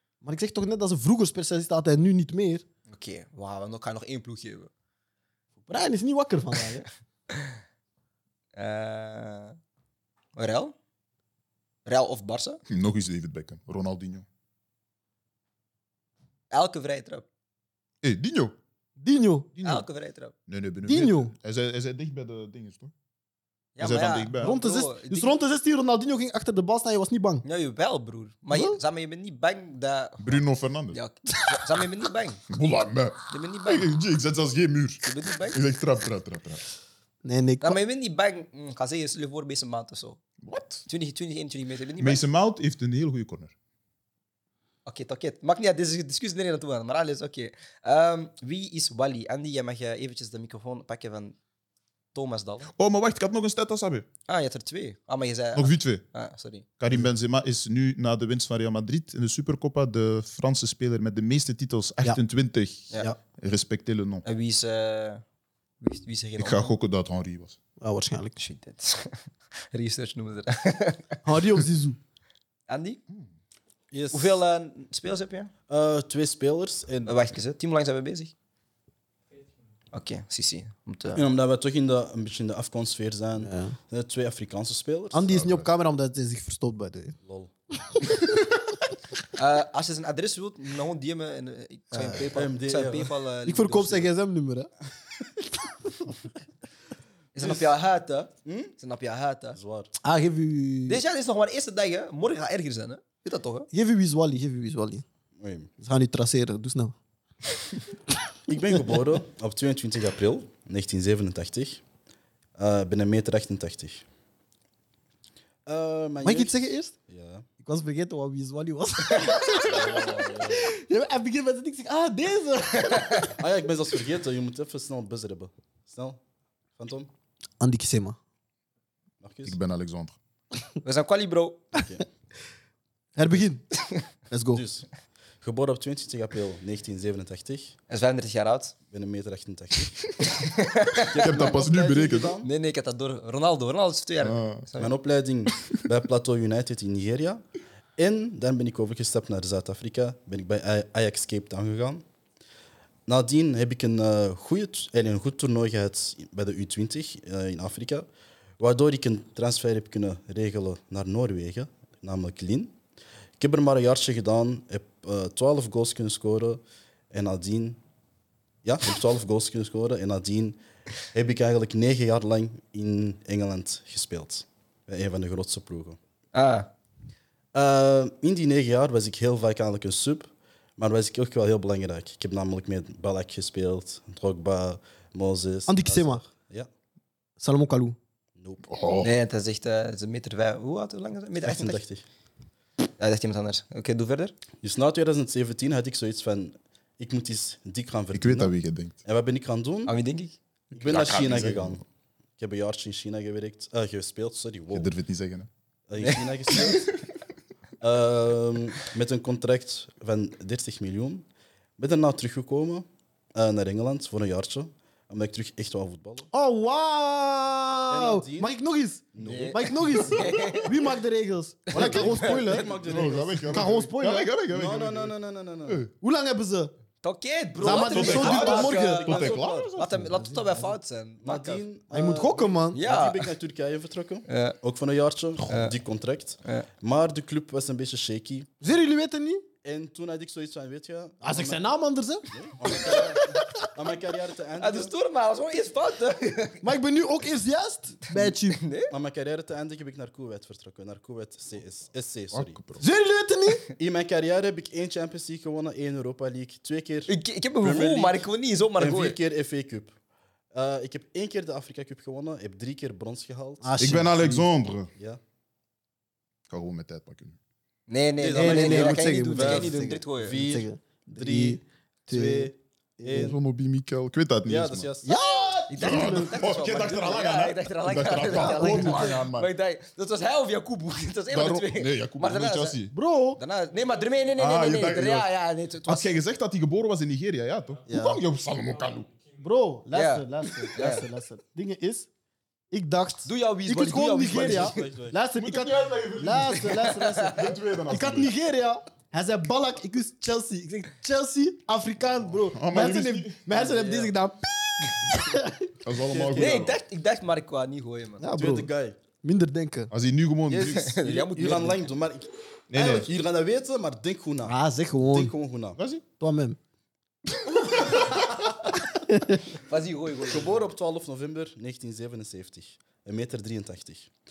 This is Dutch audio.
Maar ik zeg toch net dat ze vroeger specialist had en nu niet meer. Oké, wauw, en dan kan je nog één ploeg geven. Brian is niet wakker vandaag. hè. Eh Real? Real of Barça? oh. Nog eens David Beckham. Ronaldinho. Elke vrije trap. Hé, hey, Dino. Dino. Dino. Elke vrije trap. Nee, nee, binnen Dino. Hij zei, hij zei dicht bij de dingen, toch? Ja, zijn maar van ja, dichtbij. Rond de bro, zes, dus die- rond de 16 Ronaldinho ging achter de bal staan, je was niet bang. Nou, jawel, broer. Maar je, Wel? zeg maar, je bent niet bang dat... Bruno Fernandes. Ja, oké. zeg maar, je bent niet bang. Bola, man. Je bent niet Ik, bang. ik zet zelfs geen muur. Je bent niet bang. Ik zeg trap, trap, trap, trap. Nee, nee. ik- Ja, maar je bent niet bang. Hm, Ik ga zeggen, stel je voor, bezig maand of zo. Wat? 20, 20, 21 meter. Je bent niet bang. Mason Mount heeft een heel goede corner. Oké, oké. Maakt niet uit, deze discussie erin naartoe gaan. Maar alles, oké. Ehm, wie is Wally? Andy, jij mag eh, eventjes de microfoon pakken van Thomas Dal. Oh, maar wacht, ik had nog een stat als hebben. Ah, je hebt er twee. Ah, maar je zei... Nog V2. Ah, sorry. Karim Benzema is nu na de winst van Real Madrid in de Supercoppa de Franse speler met de meeste titels, 28. Ja. Ja. Respectez le nom. En wie is... eh, wie, is- wie is er geen Ik ga ander? Ah, gokken dat Henry was. Ja, waarschijnlijk. Shit, dit. Research noemen ze dat. Henri of Zizou? Andy, Yes. hoeveel eh, spelers heb je? Eh, twee spelers. En, Eh, wacht eens, hè. Team, hoe lang zijn we bezig? Oké, Sissi. Om te... en omdat we toch in de, een beetje in de afkomstsfeer zijn, Ja. zijn het twee Afrikaanse spelers. Andy is niet op camera omdat hij zich verstopt bij de... Lol. Eh, als je zijn adres wilt, dan gewoon die me. En, eh, ik zou je PayPal. AMD, ik zou je ja. PayPal eh, Ik link verkoop zijn doorsturen. gsm-nummer, hè. Ze zijn op jouw huid, hè? Ze zijn op jouw huid, hè? Zwaar. Ah, geef u... Deze jaar is nog maar de eerste dag, hè? Morgen gaat erger zijn, hè? Weet dat toch, hè? Geef u Wizwali, geef u Wizwali. Oei. Ze gaan u traceren, doe snel. Ik ben geboren op 22 april 1987. Eh, Ik ben een meter 88. Eh, mijn Mag ik jeugd- iets zeggen eerst? Ja. Ik was vergeten wat Wizwali was. Ja, maar Hij begint met het ding, ik zeg, ah, deze. Ah ja, ik ben zelfs vergeten. Je moet even snel een buzzer hebben. Snel. Phantom. Andy Kisema. Marcus. Ik ben Alexandre. We zijn quali, bro. Oké. Herbegin. Let's go. Dus, Geboren op 22 april 1987. is 35 jaar oud. Ik ben een meter 88. Ik heb dat pas nu berekend. Nee, nee, ik had dat door. Ronaldo, Ronaldo is twee jaar. Ah. Sorry. Mijn opleiding bij Plateau United in Nigeria. En dan ben ik overgestapt naar Zuid-Afrika. Ben ik bij Aj- Ajax Cape Town gegaan. Nadien heb ik een, eh goede, t- en een goed toernooi gehad bij de U20 eh, in Afrika. Waardoor ik een transfer heb kunnen regelen naar Noorwegen, namelijk Lien. Ik heb er maar een jaartje gedaan, heb eh 12 goals kunnen scoren. En nadien ja, ik heb 12 goals kunnen scoren. En nadien heb ik eigenlijk negen jaar lang in Engeland gespeeld. Bij een van de grootste ploegen. Ah, Eh, in die negen jaar was ik heel vaak eigenlijk een sub. Maar was ik ook wel heel belangrijk. Ik heb namelijk met Balak gespeeld, Drogba, Moses. Andy Kisema, Ja. Salomon Kalou. Nope. Oh, Nee, dat is echt eh, dat is een meter vijf. Hoe oud? Hoe lang is het? Meter 88? 88. Ja, dat is iemand anders. Oké, doe verder. Dus na 2017 had ik zoiets van... Ik moet eens dik gaan ik verdienen. weet dat Ah, wie je denkt. En wat ben ik gaan doen? Aan wie denk ik? Ik Dat ben naar gaat niet China zeggen. gegaan. Ik heb een jaartje in China gewerkt, eh, gespeeld. Sorry, wow. Je durft het niet zeggen. Hè. Eh, in China gespeeld. Ehm, met een contract van 30 miljoen. Ben daarna teruggekomen eh, naar Engeland voor een jaartje. Omdat ik terug echt wou voetballen. Oh, En wauw! nadien? Mag ik nog eens? Nee. Mag ik nog eens? Wie maakt de regels? Want ik kan gewoon spoilen. hè. Oh, ga weg, ga weg. Kan gewoon spoilen. Ga weg, ga weg, ga weg, Nee, ga nee, weg. nee, nee, nee, nee, nee. Hoe lang hebben ze? Oké, bro. Zeg laat maar, hem tot niet hij fout klaar is, maken. eh, Tot hij klaar is, Laat hem, laat het tot bij fout zijn. Nadien. Nadien, Hij moet eh, gokken, man. Nadien Ja. ben ik naar Turkije vertrokken. Ja. Ook voor een jaartje. Dik contract. Ja. Maar de club was een beetje shaky. Zeer, jullie weten niet? En toen had ik zoiets van, weet je... Als om ik zijn naam anders heb. mijn- om mijn carrière- Om mijn carrière te Ah, dus eindigen... door, maar dat is gewoon eerst fout, hè? Maar ik ben nu ook eerst juist bij het chief. Nee? Om mijn carrière te eindigen heb ik naar Kuwait vertrokken. Naar Kuwait CS, SC, sorry. Fuck, bro. Zeer, jullie weten niet? In mijn carrière heb ik één Champions League gewonnen, één Europa League, twee keer Ik, ik heb een Premier gevoel, League. maar ik wil niet zomaar en vier gooien. keer FA Cup. Eh, ik heb één keer de Afrika Cup gewonnen, heb drie keer brons gehaald. Ah, Ah, Ik ben Alexandre. Ik Ja. ga gewoon mijn tijd pakken. Nee, nee, nee, Nee, nee, nee, nee, je nee, dat moet kan je niet zeggen, doen. je Dat kan je niet moet doen. Direct gooien. zeggen. Vier, Zeggen. drie, twee, één. Ronobi Mikkel. Ik weet dat niet. Ja, eens, dat is man. juist. Ik dacht, ik dacht, Oh, jij dacht er al lang aan, hè? Ik dacht er al lang Ik aan. dacht er al Ik dacht er al lang lang aan, aan. man. Maar ik dacht, dat was hij of Jacobo. Dat was één van de Daarom- twee. Nee, Jacob, Maar maar daarna- Chelsea. Bro, Daarna, nee, maar nee, nee, nee, Ah, nee, je nee, dacht- nee. Ja, ja, nee, het- het Had was... jij gezegd dat hij geboren was in Nigeria, ja toch? Ja. Hoe kwam je op Salomon Kalou? bro, luister, Ja. luister, luister, luister. Dingen is, ik dacht, Doe jouw wies, ik boy, was doe jouw gewoon wies, boy. Nigeria. wacht. Luister, ik had, luister, luister, luister. De tweede Ik had Nigeria. Hij zei Balak, ik wist Chelsea. Ik zeg Chelsea, Afrikaan, bro. Oh, maar Mijn jullie- hersen heeft- mijn hersen heeft deze gedaan. Dat is allemaal goed. Nee, hè, ik dacht, ik dacht, maar ik wou niet gooien, man. Ja, bro. Tweede guy. Minder denken. Als hij nu gewoon... Yes. Jij moet Jullie gaan lang doen, maar ik... nee. Eigenlijk, jullie gaan dat weten, maar denk goed na. Ah, zeg Denk gewoon. gewoon goed na. Was hij? Toi-même. Was die gooi, gooi. Geboren op 12 november 1977. 1,83 meter. 83.